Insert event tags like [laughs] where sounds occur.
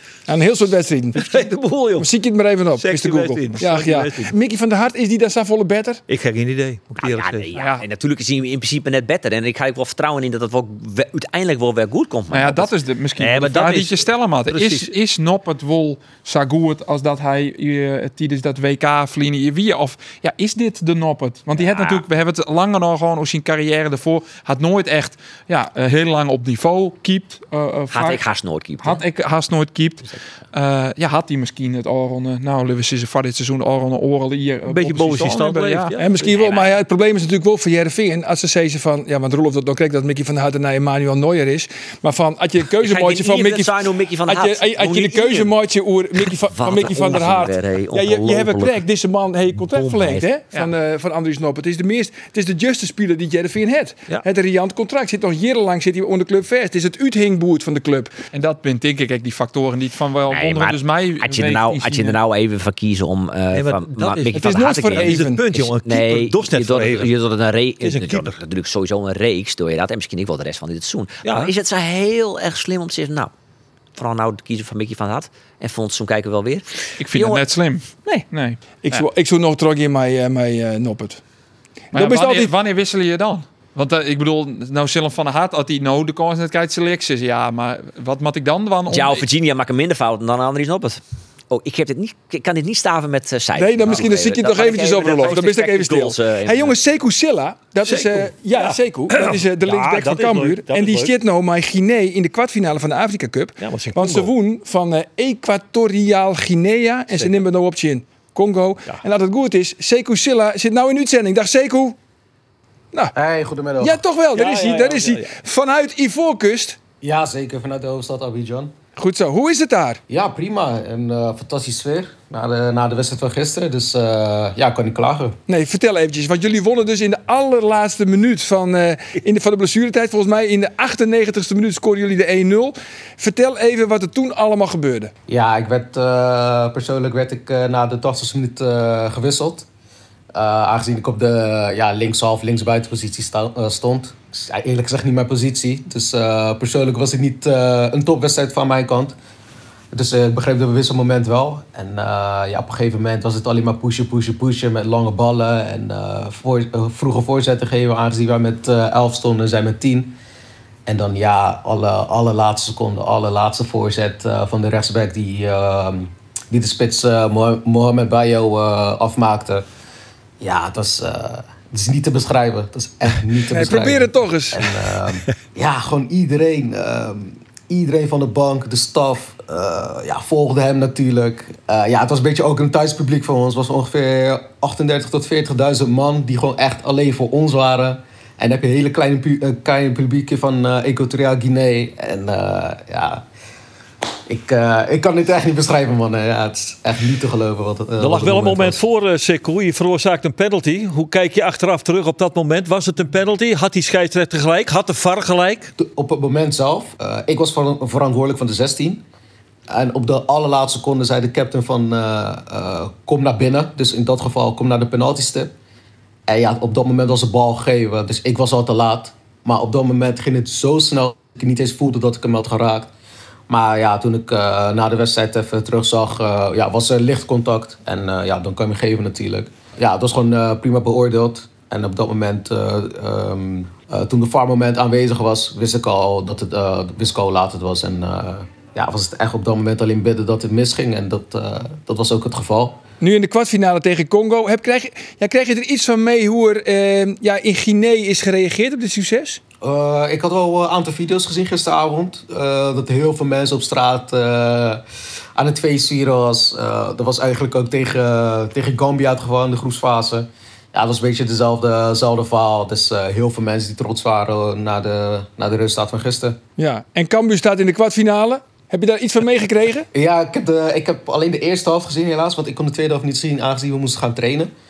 Aan [laughs] een heel soort wedstrijden. de boel, joh. Maar Zie je het maar even op, is Zegt de die Google. wedstrijd. Ja, Zegt die ja. wedstrijd. Mickey van der Hart, is die daar volle better? Ik heb geen idee. Moet ik Nou eerlijk ja, zeggen. nee, ja. En natuurlijk is hij in principe net beter. En ik ga ook wel vertrouwen in dat het wel, we- uiteindelijk wel weer goed komt. Maar Nou ja, dat is de, misschien Nee, wel de maar dat vraag die is- je stellen moet. Is, Precies. is Nop het wol zo goed als dat hij eh, tijdens dat WK vliegen je wie? Of ja, is dit de Nop het? Want die had natuurlijk, we hebben het langer nog gewoon over zijn carrière daarvoor, had nooit echt ja, eh, heel lang op niveau keept. eh, eh, Gaat vaak- ik haast nooit keepen. Had ik haast nooit keept. Eh, ja, had hij misschien het Aron. Nou, Lewis is voor dit seizoen Aron Oral hier. eh, Een beetje boven zijn stand Ja. bleef, ja. En misschien wel, maar ja, het probleem is natuurlijk wel voor Jervin. Als ze zeggen van, ja, want Rolf dat ook kreeg dat Mickey van der Hart en naar Emmanuel Neuer is. Maar van, had je een keuzemaatje van Mickey... zijn hoe Mickey van de Had je, Haat. had je Nog de niet keuze in. maatje oer Mickey van, Wat van, Mickey een van der onzin Haart? weer, hè. Ja, je, je hebt een Ongelooflijk. crack. Deze man heeft contract verlengd hè? Van, eh van Andries Noppert. Het is de, meest, het is de juiste speler die Jervin heeft. Ja. Het riant contract. Zit nog jarenlang zit hij onder de club vast. Het is het uithingboert van de club. En dat ben denk ik ook die factoren niet van wel Nee, wonderen. maar Dus mij Had je er nou, had je er nou even van kiezen om... eh maar van, dat maar is- het Mickey van is der nooit Haat te voor kiezen? Is het Even. punt, jongen. Dus Nee, Nee, doet net je doet, voor even. je doet een reeks. is een keeper. natuurlijk sowieso een reeks door je dat. En misschien ik wel de rest van dit seizoen. Ja. Maar is het zo heel erg slim om te zeggen... Nou, vooral nou te kiezen van Mickey van der Haat. En volgend seizoen kijken we wel weer. Ik vind het Jongen. net slim. Nee. Nee. Ik, zou, ik zou nog terug in mijn, eh, mijn eh, Noppert. Maar Dat ja, is wanneer, altijd- wanneer wissel je dan? Want eh, ik bedoel, nou Willem van der Haat had hij nou de kans net kijkt selecties. Ja, maar wat moet ik dan? Want Ja, of Virginia maakt een minder fouten dan Andries Noppert. Oh, ik, heb dit niet, ik kan dit niet staven met eh cijfers. Nee, dan misschien dan zit je Dat toch kan ik eventjes op, de Rolf. Dan ben ik even post-expected stil. goals, eh, in- hey, jongens, Sekou Silla, dat is eh, ja, Sekou, dat is eh, de Ja, linksback dat van is leuk. Cambuur. Dat En is die leuk. zit nou mijn Guinea in de kwartfinale van de Afrika Cup. Ja, want ze want ze Congo. woen van eh, Equatoriaal Guinea en ze nemen nou op in Congo. En als het goed is, Sekou Silla zit nou in uitzending. Dag Sekou. Nou, Hey, goedemiddag. Ja, toch wel. Daar is ja, hij. ja, Daar is ja, hij. Vanuit Ivoorkust. Ja, zeker. Vanuit de hoofdstad Abidjan. Goed zo. Hoe is het daar? Ja, prima. Een eh, fantastische sfeer na de, na de wedstrijd van gisteren. Dus eh, ja, ik kan niet klagen. Nee, vertel eventjes. Want jullie wonnen dus in de allerlaatste minuut van, eh, in de, van de blessuretijd. Volgens mij in de 98ste minuut scoren jullie de 1-0. Vertel even wat er toen allemaal gebeurde. Ja, ik werd, eh, persoonlijk werd ik eh, na de 80ste minuut eh, gewisseld. Eh, aangezien ik op de ja, linkshalf, linksbuitenpositie sta- eh, stond. Is Eerlijk gezegd niet mijn positie. Dus eh, persoonlijk was het niet eh, een topwedstrijd van mijn kant. Dus eh, ik begreep de wisselmoment wel. En eh, ja, op een gegeven moment was het alleen maar pushen, pushen, pushen met lange ballen. En eh, voor, eh, vroege voorzetten geven, aangezien wij met eh, 11 stonden en zij met 10. En dan ja, alle, alle laatste seconde, alle laatste voorzet eh, van de rechtsback die, ehm, die de spits eh, Mo- Mohamed Bayo eh, afmaakte. Ja, het was, eh, het is niet te beschrijven. Het is echt niet te Nee, beschrijven. probeer het toch eens. En ehm, ja, gewoon iedereen. ehm, iedereen van de bank, de staf, eh, ja, volgde hem natuurlijk. Eh, ja, het was een beetje ook een thuispubliek van ons. Het was ongeveer 38.000 tot 40.000 man die gewoon echt alleen voor ons waren. En dan heb je een hele kleine, pu- eh, kleine publiekje van eh Equatoriaal Guinea. En eh, ja, Ik, eh, ik kan dit echt niet beschrijven, man. Ja, het is echt niet te geloven wat het eh, Er wat lag het wel een moment was. voor, eh Sikko. Je veroorzaakt een penalty. Hoe kijk je achteraf terug op dat moment? Was het een penalty? Had die scheidsrechter gelijk? Had de VAR gelijk? T- Op het moment zelf, eh, ik was ver- verantwoordelijk van de 16. En op de allerlaatste seconde zei de captain van eh, eh, kom naar binnen. Dus in dat geval kom naar de penalty stip. En ja, op dat moment was de bal gegeven. Dus ik was al te laat. Maar op dat moment ging het zo snel dat ik niet eens voelde dat ik hem had geraakt. Maar ja, toen ik eh, na de wedstrijd even terugzag, eh ja, was er licht contact. En eh, ja, dan kan je hem geven natuurlijk. Ja, het was gewoon eh, prima beoordeeld. En op dat moment, eh, ehm, eh, toen de VAR-moment aanwezig was, wist ik al, dat het, eh, wist ik al hoe laat het was. En eh, ja, was het echt op dat moment alleen bidden dat het misging. En dat, eh, dat was ook het geval. Nu in de kwartfinale tegen Congo. Heb, krijg, je- ja, krijg je er iets van mee hoe er eh, ja, in Guinea is gereageerd op dit succes? Eh, ik had wel een aantal video's gezien gisteravond. eh, dat heel veel mensen op straat eh, aan het feestvieren was. Eh, dat was eigenlijk ook tegen, tegen Gambia het geval in de groepsfase. Ja, dat was een beetje dezelfde, dezelfde verhaal. Dus eh, heel veel mensen die trots waren eh, na de, na de resultaat van gisteren. Ja. En Cambuur staat in de kwartfinale. Heb je daar iets van meegekregen? Ja, ik heb, de, ik heb alleen de eerste helft gezien helaas. Want ik kon de tweede helft niet zien aangezien we moesten gaan trainen.